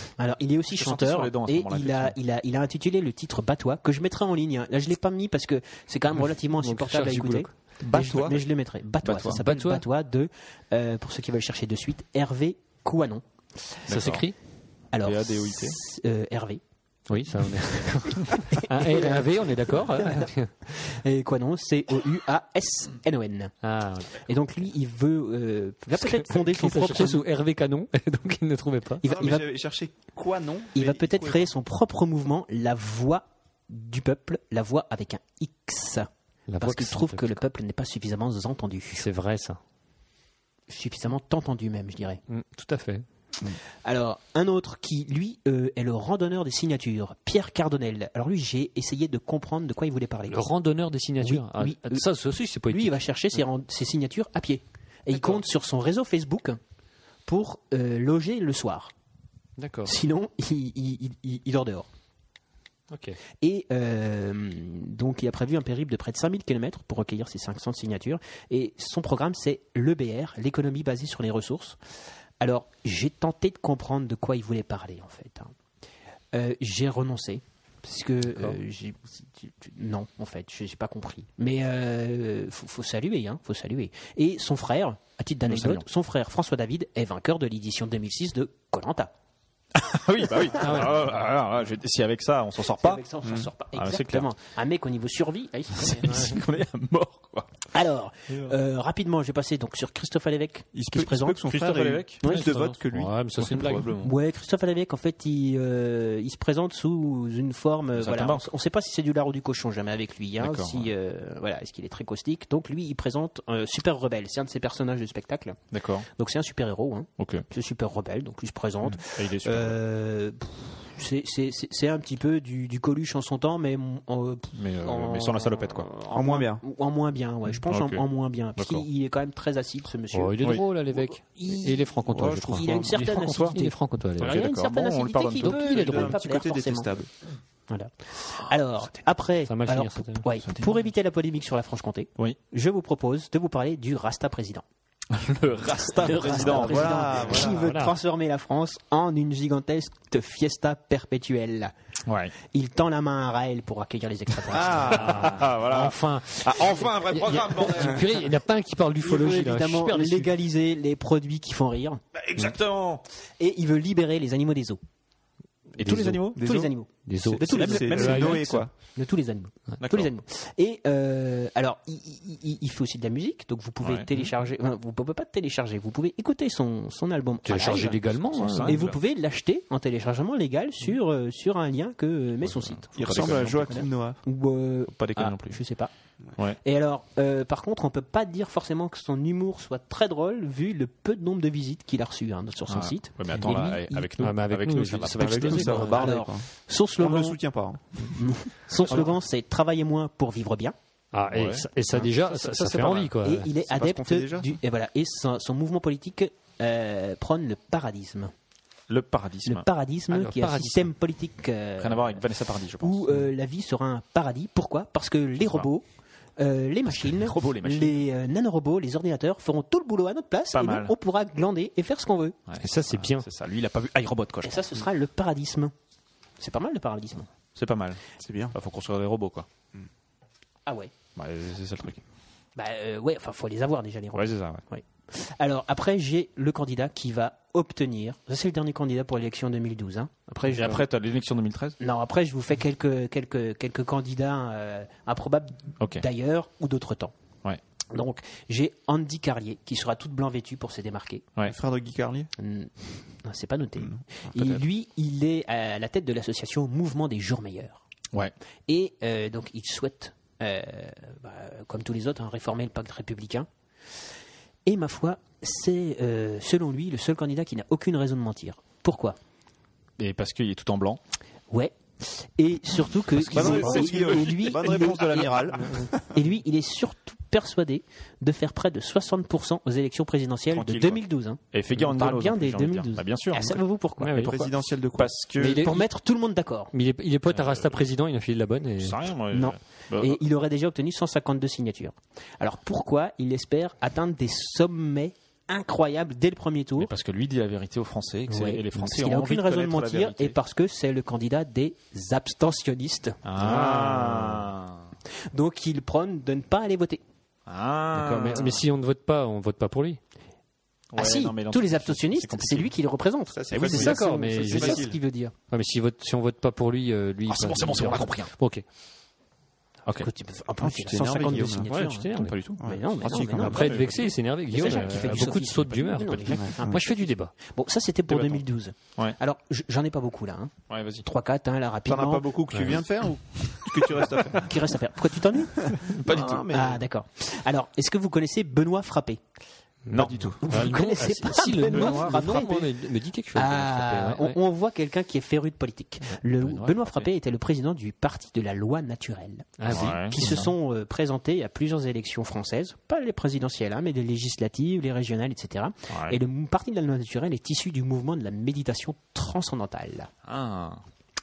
Alors, il est aussi Je sentais sur chanteur les dents à ce et moment-là, il a, il, a, il a intitulé le titre Batois que je mettrai en ligne. hein. Là, je l'ai pas mis parce que c'est quand même relativement Donc, insupportable à cherche du boulot, écouter. quoi. Mais je- Batois. Mais je le mettrai. Batois. Batois. Ça s'appelle Batois. Batois. de, euh, pour ceux qui veulent chercher de suite, Hervé Couanon. Ça s'écrit Alors, B-A-D-O-I-T. s- euh, Hervé. Oui, ça, on est. Ah, un R et un V, on est d'accord hein. Et Couanon, C-O-U-A-S-N-O-N. Ah, ouais. Et donc, lui, il veut euh, il va peut-être fonder son Il propre. cherchait sous Hervé Canon, et donc il ne trouvait pas. Il va, il va- J'avais cherché quoi, non il va peut-être créer son propre mouvement, la voix du peuple, la voix avec un X. La parce voix qu'il que trouve ça que fait. le peuple n'est pas suffisamment entendu. C'est vrai, ça. suffisamment entendu même, je dirais. Mm, tout à fait. Alors, un autre qui, lui, euh, est le randonneur des signatures, Pierre Cardonnel. Alors lui, j'ai essayé de comprendre de quoi il voulait parler. Le randonneur des signatures. Oui, Ah, oui. ça, ça aussi, c'est poétique. Lui, il va chercher ses, ren- ses signatures à pied. Et il D'accord. compte sur son réseau Facebook pour euh, loger le soir. D'accord. Sinon, il, il, il- il dort dehors. Ok. Et euh, donc, il a prévu un périple de près de 5000 km pour recueillir ses 500 signatures. Et son programme, c'est l'EBR, l'économie basée sur les ressources. Alors, j'ai tenté de comprendre de quoi il voulait parler, en fait. hein. Euh, j'ai renoncé. Parce que euh, j'ai- non, en fait, j'ai j'ai pas compris. Mais euh, faut, faut saluer, hein, faut saluer. Et son frère, à titre saluons. d'anecdote, son frère François David est vainqueur de l'édition 2006 de Colanta. Ah oui, bah oui. Ah, ah, ah, je- si avec ça, on s'en sort pas, Avec ça, on s'en sort pas. Ah, c'est clair. Exactement. Un mec au niveau survie. ah, il s'en sort c'est bien. c'est qu'on est à mort, quoi. Alors, euh, rapidement, je vais passer donc sur Christophe Alévèque Il se qui peut, se présente. il se peut que son Christophe frère ait Lévesque. plus Ouais, de votes que lui. Ouais, mais ça, c'est une blague. Probablement. Ouais, Christophe Alévèque, en fait, il, euh, il se présente sous une forme. euh, Sous un voilà, combat. on ne sait pas si c'est du lard ou du cochon, jamais avec lui. Hein, D'accord, si, ouais. euh, voilà, est-ce qu'il est très caustique Donc, lui, il présente euh, Super Rebelle. C'est un de ses personnages de spectacle. D'accord. Donc, c'est un super héros. Hein. Ok. C'est Super Rebelle, donc il se présente. Et il est super. Euh, pff, c'est- c'est c'est- c'est un petit peu du, du Coluche en son temps, mais mm, en- mais, euh, en- mais sans la salopette, quoi. En moins bien. En moins bien, ouais. Je pense Ok. en, en moins bien. Parce D'accord. qu'il est quand même très acide, ce monsieur. Oh, il est Oui. drôle, là, l'évêque. Il- Et il est franc-comtois, Ouais, je je crois. il a une Il est certaine franc-comtois. acidité. Il est franc-comtois, l'évêque. Alors, il a une d'accord. certaine Bon, on le acidité pardonne qui pas. peut, Donc, il est qui peut drôle. pas Petit plaire, côté forcément. détestable. Voilà. Alors, après, Ça a mal alors, finir, ça, pour- t'as- ouais, pour éviter la polémique sur la Franche-Comté, Oui. je vous propose de vous parler du Rasta président. Le Rasta Le Rasta président voilà, qui voilà, veut voilà. transformer la France en une gigantesque fiesta perpétuelle. Ouais. Il tend la main à Raël pour accueillir les extraterrestres. Ah, Ah, voilà. Enfin, enfin un vrai il y a- il y a- programme, bordel. purée, il n'y a pas un qui parle Il veut d'ufologie, là. Je suis évidemment super déçu. légaliser les produits qui font rire Bah, exactement. et il veut libérer les animaux des eaux. Et tous les os. animaux Des tous os. les animaux. Des os. De tous les Même animaux. c'est même même c'est le Noé, Hilux. quoi. De tous les animaux. Tous les animaux. Et euh, alors, il, il- il- il fait aussi de la musique, donc vous pouvez Ouais. télécharger. enfin, vous pouvez pas télécharger, vous pouvez écouter son, son album. en Télécharger live, légalement. hein. ça. Et vous pouvez l'acheter en téléchargement légal sur, euh, sur un lien que euh, met son site. Il ressemble à Joachim Noah. Ou, euh, Pas déconner ah, non plus. Je sais pas. Ouais. Et alors, euh, par contre, on peut pas dire forcément que son humour soit très drôle vu le peu de nombre de visites qu'il a reçu hein, sur son Ah, site. Ouais, mais attends, Et là, eh, lui, il- avec nous, Ah, mais avec nous, ça il- va c'est pas pas exploser. explosé, Ça quoi. va barder, Alors, quoi. Son On ne slogan, le soutient pas. hein. son slogan, c'est travailler moins pour vivre bien. Ah, et, Ouais. ça, et ça, déjà, ça, ça fait envie, quoi. et il est pas ce qu'on adepte fait déjà, du et voilà et son, son mouvement politique euh, prône le paradisme Le paradisme. le paradisme Ah, le qui est un paradisme. système politique euh, Rien à voir avec Vanessa Paradis, je pense. où euh, la vie sera un paradis pourquoi parce que les robots euh, les machines, les robots, les machines. euh, nanorobots, les ordinateurs feront tout le boulot à notre place Pas et nous, mal. on pourra glander et faire ce qu'on veut. Ouais, Ah, Et ça, c'est bien. C'est ça. Lui, il a pas vu iRobot, quoi. je Et ça, ce sera le paradisme. C'est pas mal le paradisme. crois. C'est pas mal. C'est bien. Bah, faut construire des robots, quoi. Ah ouais. Bah, c'est ça le truc. Bah euh, ouais, enfin faut les avoir déjà les robots. Ouais, c'est ça, ouais. Alors après j'ai le candidat qui va obtenir. Ça c'est le dernier candidat pour l'élection 2012. hein. Après Et j'ai après, t'as l'élection 2013 Non, après, je vous fais quelques, quelques, quelques candidats euh, improbables Ok. d'ailleurs ou d'autre temps. Ouais. Donc, j'ai Andy Carlier qui sera tout blanc vêtu pour se démarquer. Ouais. Le frère de Guy Carlier Hmm. Non, c'est pas noté. Et peut-être. lui, il est à la tête de l'association Mouvement des Jours Meilleurs. Ouais. Et euh, donc, il souhaite, euh, bah, comme tous les autres, hein, réformer le pacte républicain. Et ma foi, c'est euh, selon lui le seul candidat qui n'a aucune raison de mentir. Pourquoi Et parce qu'il est tout en blanc. Ouais. Et surtout que Bonne il est- réponse, et- et lui, Bonne il est- réponse de l'amiral. Et lui, il est surtout persuadé de faire près de 60% aux élections présidentielles Tranquille, de quoi. 2012. hein. Et fais gaffe On en parle dialogue, bien en plus, des j'ai envie de dire. 2012. Bah, bien sûr. Ah, savez-vous pourquoi Ouais, Et oui. pourquoi Présidentiel de quoi Parce que. Mais il est- Pour mettre tout le monde d'accord. Mais il est, il est pas être un rasta président, il a filé de la bonne. Et... Je sais rien, moi. Non. Bah, Et il aurait déjà obtenu 152 signatures. Alors pourquoi il espère atteindre des sommets incroyables dès le premier tour mais parce que lui dit la vérité aux Français et, que c'est- Ouais. et les Parce Français qu'il ont n'a envie aucune de raison de connaître la mentir vérité. et parce que c'est le candidat des abstentionnistes. Ah. Donc il prône de ne pas aller voter. Ah. D'accord, mais, mais si on ne vote pas, on vote pas pour lui. ah Ouais, si, non, mais dans- tous les c'est- abstentionnistes, c'est compliqué. lui qui les représente. Ça, c'est Eh oui, facile. c'est ça, D'accord, c'est- mais je c'est veux ça dire- ce qu'il veut dire. Ouais, mais si, vote, si on vote pas pour lui, euh, lui. Ah, c'est il bon, passe- c'est bon, c'est bon, on a compris. hein. Ok. Ok. Écoute, en plus, tu il a t'es énervé, 152 Guillaume. signatures. Ouais, tu t'énerves. Pas du tout. Mais non, mais Ah, non, si, mais quand non. même. Après être vexé et s'énervé, Guillaume, Déjà, qui fait euh, du beaucoup de sophisme, sautes pas du- d'humeur. non, quoi. mais non, mais- Moi, je fais du débat. Bon, ça c'était pour Débattons. 2012. Ouais. Alors, j- j'en ai pas beaucoup là. Hein. Ouais, vas-y. 3 4 hein, là T'en as rapidement. pas beaucoup que tu viens de faire ou que tu restes à faire Qui reste à faire Pourquoi tu t'ennuies Pas du tout. Ah d'accord. Alors, est-ce que vous connaissez Benoît Frappé Non, du tout. Vous connaissez pas ah, si le Benoît nom, le Frappé nom, moi, me, me dit quelque chose. Ah, Frappé, ouais, ouais. on, on voit quelqu'un qui est féru de politique. Le, Benoît Frappé. Benoît, Frappé était le président du Parti de la Loi Naturelle, Ah, si. Ouais. qui se sont euh, présentés à plusieurs élections françaises, pas les présidentielles, hein, mais les législatives, les régionales, etc. Ouais. Et le mou- Parti de la Loi Naturelle est issu du mouvement de la méditation transcendantale. Ah.